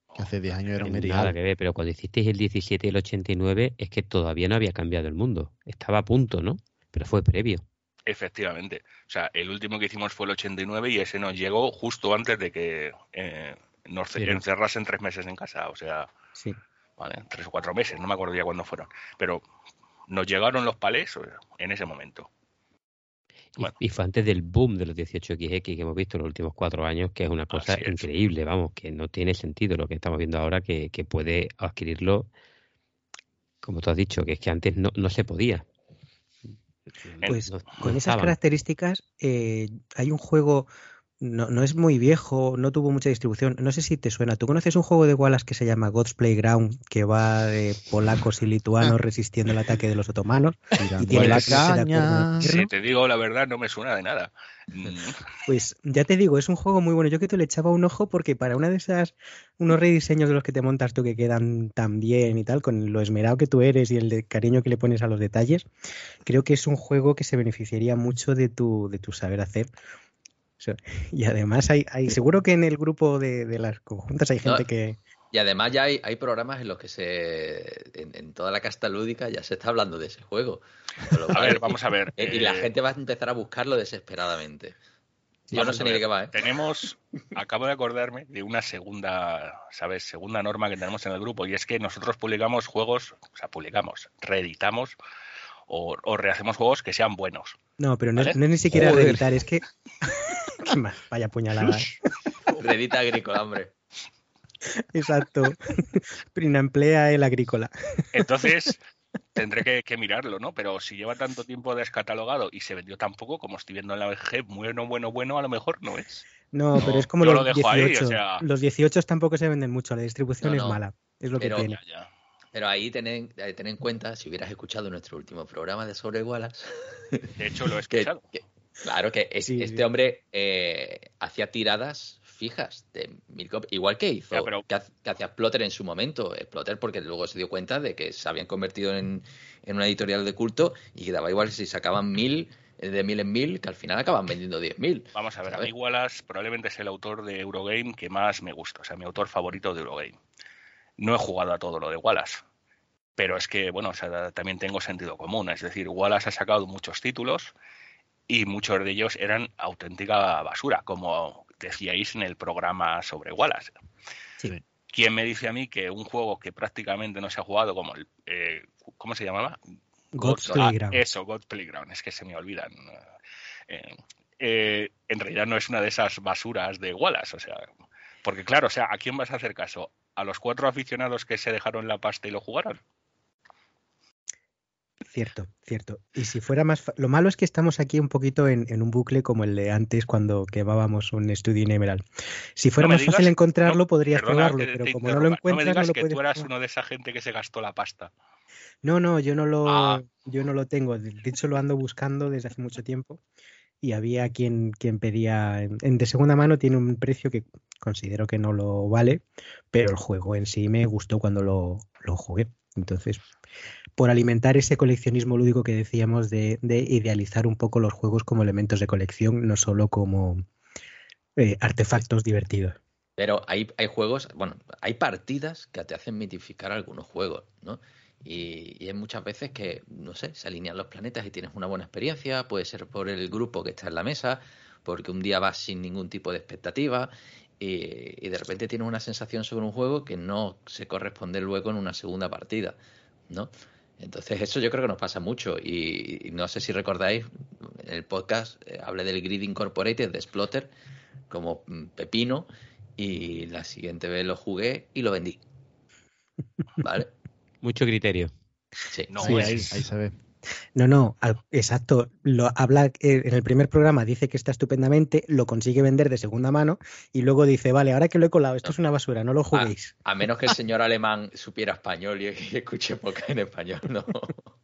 Que hace 10 años era un tiene nada erial. que ver, pero cuando hicisteis el 17 y el 89 es que todavía no había cambiado el mundo. Estaba a punto, ¿no? Pero fue previo. Efectivamente. O sea, el último que hicimos fue el 89 y ese nos llegó justo antes de que eh, nos Sí. encerrasen tres meses en casa. O sea, Sí. ¿vale? tres o cuatro meses, no me acuerdo ya cuándo fueron. Pero nos llegaron los palés en ese momento. Y, Bueno. y fue antes del boom de los 18XX que hemos visto en los últimos cuatro años, que es una cosa Así es. increíble, vamos, que no tiene sentido lo que estamos viendo ahora, que, que puede adquirirlo, como tú has dicho, que es que antes no, no se podía. Pues No- no con esas características, eh, hay un juego, no, no es muy viejo, no tuvo mucha distribución. No sé si te suena. ¿Tú conoces un juego de Wallace que se llama God's Playground, que va de polacos y lituanos resistiendo el ataque de los otomanos? Tirando tiene la caña. Si te digo la verdad, no me suena de nada. Mm, Pues ya te digo, es un juego muy bueno. Yo que te le echaba un ojo porque para una de esas, unos rediseños de los que te montas tú que quedan tan bien y tal, con lo esmerado que tú eres y el de cariño que le pones a los detalles, creo que es un juego que se beneficiaría mucho de tu, de tu saber hacer. Y además hay, hay, seguro que en el grupo de, de las conjuntas hay gente No, que... Y además ya hay, hay programas en los que se en, en toda la casta lúdica ya se está hablando de ese juego. A cual- ver, vamos a ver. y, y la eh, gente va a empezar a buscarlo desesperadamente. Yo no sé a ni de qué va, ¿eh? Tenemos, acabo de acordarme de una segunda, ¿sabes? Segunda norma que tenemos en el grupo y es que nosotros publicamos juegos, o sea, publicamos, reeditamos o, o rehacemos juegos que sean buenos. No, pero no, es, ¿Vale? no es ni siquiera Joder. reeditar, es que... Vaya puñalada. ¿eh? Redita agrícola, hombre. Exacto. Prina emplea el agrícola. Entonces, tendré que, que mirarlo, ¿no? Pero si lleva tanto tiempo descatalogado y se vendió tan poco, como estoy viendo en la VG, bueno, bueno, bueno, a lo mejor no es. No, No, pero es como yo los lo dejo ahí, o 18. sea- Los 18 tampoco se venden mucho, la distribución No, es no. mala. Es lo Pero- que tiene. Ya, ya. Pero ahí ten, eh, ten en cuenta, si hubieras escuchado nuestro último programa de Sobre Wallace, De hecho, lo he que, escuchado. que- claro que es- Sí, este sí. hombre eh, hacía tiradas fijas de mil copias, igual que hizo, Ya, pero- que, ha- que hacía Plotter en su momento, Plotter porque luego se dio cuenta de que se habían convertido en, en una editorial de culto y que daba igual si sacaban mil, eh, de mil en mil, que al final acaban vendiendo diez mil. Vamos a ver, a mí Wallace probablemente es el autor de Eurogame que más me gusta, o sea, mi autor favorito de Eurogame. No he jugado a todo lo de Wallace, pero es que, bueno, o sea, también tengo sentido común, es decir, Wallace ha sacado muchos títulos y muchos de ellos eran auténtica basura, como decíais en el programa sobre Wallace. Sí. ¿Quién me dice a mí que un juego que prácticamente no se ha jugado como el... eh, ¿Cómo se llamaba? God's Ah, Playground. eso, God's Playground, es que se me olvidan. Eh, eh, en realidad no es una de esas basuras de Wallace, o sea, porque claro, o sea, ¿a quién vas a hacer caso? ¿A los cuatro aficionados que se dejaron la pasta y lo jugaron? Cierto, cierto. Y si fuera más... fa- Lo malo es que estamos aquí un poquito en, en un bucle como el de antes cuando quemábamos un estudio en Emerald. Si fuera No me más digas- fácil encontrarlo, no, podrías Perdona probarlo, pero como no lo encuentras, me no, digas lo que puedes tú eras probar. uno de esa gente que se gastó la pasta. No, no, yo no lo, Ah. yo no lo tengo. De hecho, lo ando buscando desde hace mucho tiempo y había quien, quien pedía en, en de segunda mano tiene un precio que considero que no lo vale, pero el juego en sí me gustó cuando lo, lo jugué. Entonces, por alimentar ese coleccionismo lúdico que decíamos de, de idealizar un poco los juegos como elementos de colección, no solo como eh, artefactos divertidos. Pero hay, hay juegos, bueno, hay partidas que te hacen mitificar algunos juegos, ¿no? Y, y hay muchas veces que, no sé, se alinean los planetas y tienes una buena experiencia, puede ser por el grupo que está en la mesa, porque un día vas sin ningún tipo de expectativa y, y de repente tienes una sensación sobre un juego que no se corresponde luego en una segunda partida, ¿no? Entonces, eso yo creo que nos pasa mucho. Y, no sé si recordáis, en el podcast eh, hablé del Grid Incorporated de Splotter como mm, pepino. Y la siguiente vez lo jugué y lo vendí. ¿Vale? Mucho criterio. Sí, No, Sí, es- ahí, ahí se ve. No, no, al- exacto. Lo habla eh, en el primer programa, dice que está estupendamente, lo consigue vender de segunda mano y luego dice, vale, ahora que lo he colado, esto es una basura, no lo juguéis. A menos que el señor alemán supiera español y, y escuche poca en español, no.